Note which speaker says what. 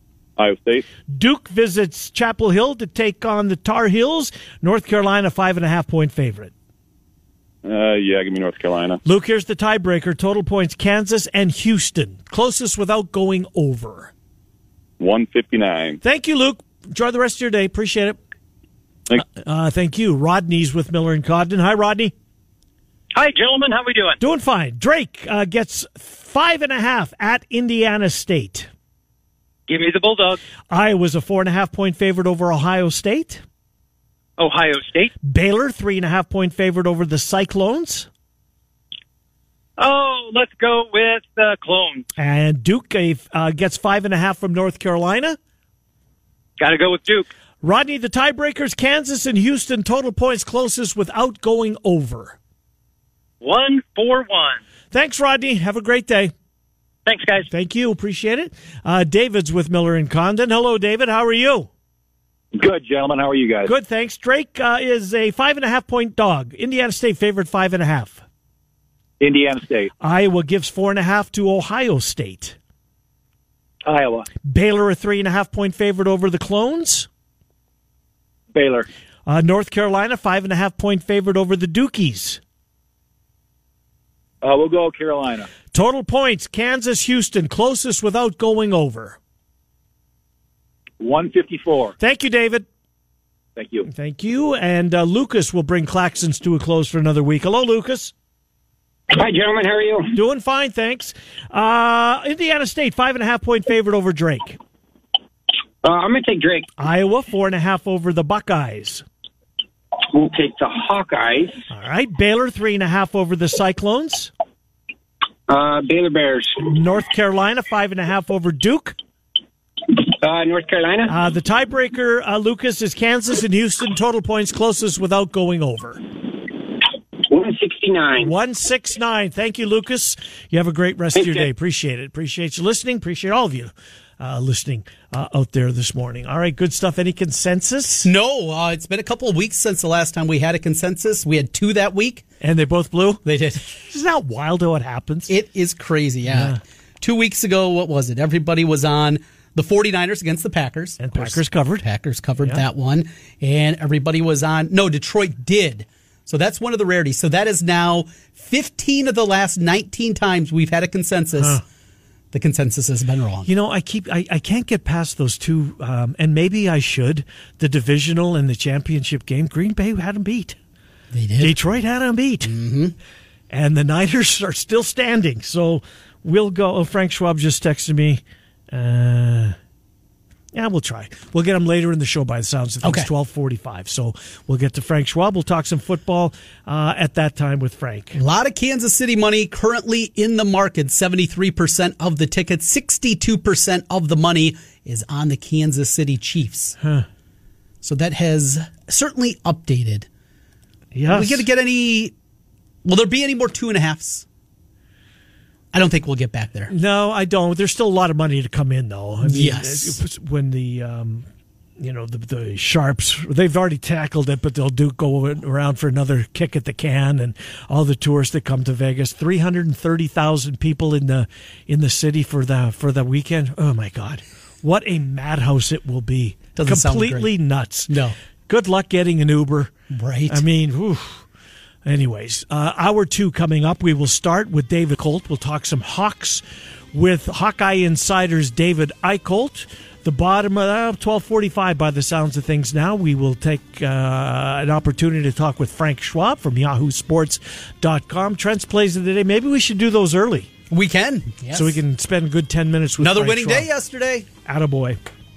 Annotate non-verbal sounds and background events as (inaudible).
Speaker 1: Iowa State.
Speaker 2: Duke visits Chapel Hill to take on the Tar Heels. North Carolina, five and a half point favorite.
Speaker 1: Uh, yeah, give me North Carolina.
Speaker 2: Luke, here's the tiebreaker. Total points Kansas and Houston. Closest without going over.
Speaker 1: 159.
Speaker 2: Thank you, Luke. Enjoy the rest of your day. Appreciate it.
Speaker 1: Thank-
Speaker 2: Uh, thank you. Rodney's with Miller and Codden. Hi, Rodney.
Speaker 3: Hi, gentlemen. How we doing?
Speaker 2: Doing fine. Drake uh, gets five and a half at Indiana State.
Speaker 3: Give me the Bulldogs.
Speaker 2: Iowa's a four and a half point favorite over Ohio State.
Speaker 3: Ohio State.
Speaker 2: Baylor, three and a half point favorite over the Cyclones.
Speaker 3: Oh, let's go with the Clones.
Speaker 2: And Duke uh, gets five and a half from North Carolina.
Speaker 3: Got to go with Duke.
Speaker 2: Rodney, the tiebreakers, Kansas and Houston, total points closest without going over.
Speaker 3: One four one.
Speaker 2: Thanks, Rodney. Have a great day.
Speaker 3: Thanks, guys.
Speaker 2: Thank you. Appreciate it. Uh, David's with Miller and Condon. Hello, David. How are you?
Speaker 4: Good, gentlemen. How are you guys?
Speaker 2: Good, thanks. Drake uh, is a five and a half point dog. Indiana State favored five and a half.
Speaker 4: Indiana State,
Speaker 2: Iowa gives four and a half to Ohio State.
Speaker 4: Iowa,
Speaker 2: Baylor a three and a half point favorite over the Clones.
Speaker 4: Baylor,
Speaker 2: Uh, North Carolina five and a half point favorite over the Dukies.
Speaker 4: uh, we'll go Carolina,
Speaker 2: Total points: Kansas, Houston, closest without going over.
Speaker 4: 154.
Speaker 2: Thank you, David.
Speaker 4: Thank you.
Speaker 2: Thank you, and uh, Lucas will bring Claxons to a close for another week. Hello, Lucas.
Speaker 5: Hi, gentlemen. How are you?
Speaker 2: Doing fine, thanks. Uh, Indiana State five and a half point favorite over Drake.
Speaker 5: Uh, I'm going to take Drake.
Speaker 2: Iowa four and a half over the Buckeyes.
Speaker 5: We'll take the Hawkeyes.
Speaker 2: All right, Baylor three and a half over the Cyclones.
Speaker 5: Uh, Baylor Bears.
Speaker 2: North Carolina five and a half over Duke.
Speaker 5: Uh, North Carolina.
Speaker 2: Uh, the tiebreaker, uh, Lucas, is Kansas and Houston. Total points closest without going over.
Speaker 5: 169.
Speaker 2: 169. Thank you, Lucas. You have a great rest of
Speaker 5: Thanks,
Speaker 2: your day.
Speaker 5: Jay.
Speaker 2: Appreciate it. Appreciate you listening. Appreciate all of you uh, listening uh, out there this morning. All right, good stuff. Any consensus?
Speaker 6: No, uh, it's been a couple of weeks since the last time we had a consensus. We had two that week.
Speaker 2: And they both blew?
Speaker 6: They did.
Speaker 2: Isn't that wild how it happens?
Speaker 6: It is crazy. Yeah. Two weeks ago, what was it? Everybody was on the 49ers against the Packers.
Speaker 2: and
Speaker 6: Of course,
Speaker 2: Packers covered.
Speaker 6: Packers covered that one. And everybody was on. No, Detroit did. So that's one of the rarities. So that is now 15 of the last 19 times we've had a consensus. The consensus has been wrong.
Speaker 2: You know, I keep I, I can't get past those two, um, and maybe I should. The divisional and the championship game, Green Bay had them beat.
Speaker 6: They did. Mm-hmm.
Speaker 2: Detroit had them beat, and the Niners (laughs) are still standing. So we'll go. Oh, Frank Schwab just texted me. Uh, Yeah, we'll try. We'll get him later in the show by the sounds of things.
Speaker 6: Okay.
Speaker 2: Twelve forty-five. So we'll get to Frank Schwab. We'll talk some football uh, at that time with Frank.
Speaker 6: A lot of Kansas City money currently in the market. 73% of the tickets, 62% of the money is on the Kansas City Chiefs. So that has certainly updated.
Speaker 2: Yes.
Speaker 6: Are we going to get any? Will there be any more two and a halfs? I don't think we'll get back there.
Speaker 2: No, I don't. There's still a lot of money to come in, though. I mean,
Speaker 6: Yes.
Speaker 2: it- it- when the um, you know the, the sharps, they've already tackled it, but they'll do go around for another kick at the can, and all the tourists that come to Vegas. Three hundred and thirty thousand people in the in the city for the for the weekend. Oh my God, what a madhouse it will be!
Speaker 6: Doesn't sound great.
Speaker 2: Completely nuts.
Speaker 6: No.
Speaker 2: Good luck getting an Uber.
Speaker 6: Right.
Speaker 2: I mean, whew. anyways, uh, hour two coming up. We will start with David Colt. We'll talk some Hawks with Hawkeye Insider's David Eicholt. The bottom of uh, 1245 by the sounds of things now. We will take uh, an opportunity to talk with Frank Schwab from yahoosports.com. Trent's plays of the day. Maybe we should do those early.
Speaker 6: We can.
Speaker 2: So we can spend a good 10 minutes with
Speaker 6: Another
Speaker 2: Frank
Speaker 6: winning
Speaker 2: Schwab.
Speaker 6: day yesterday.
Speaker 2: Attaboy.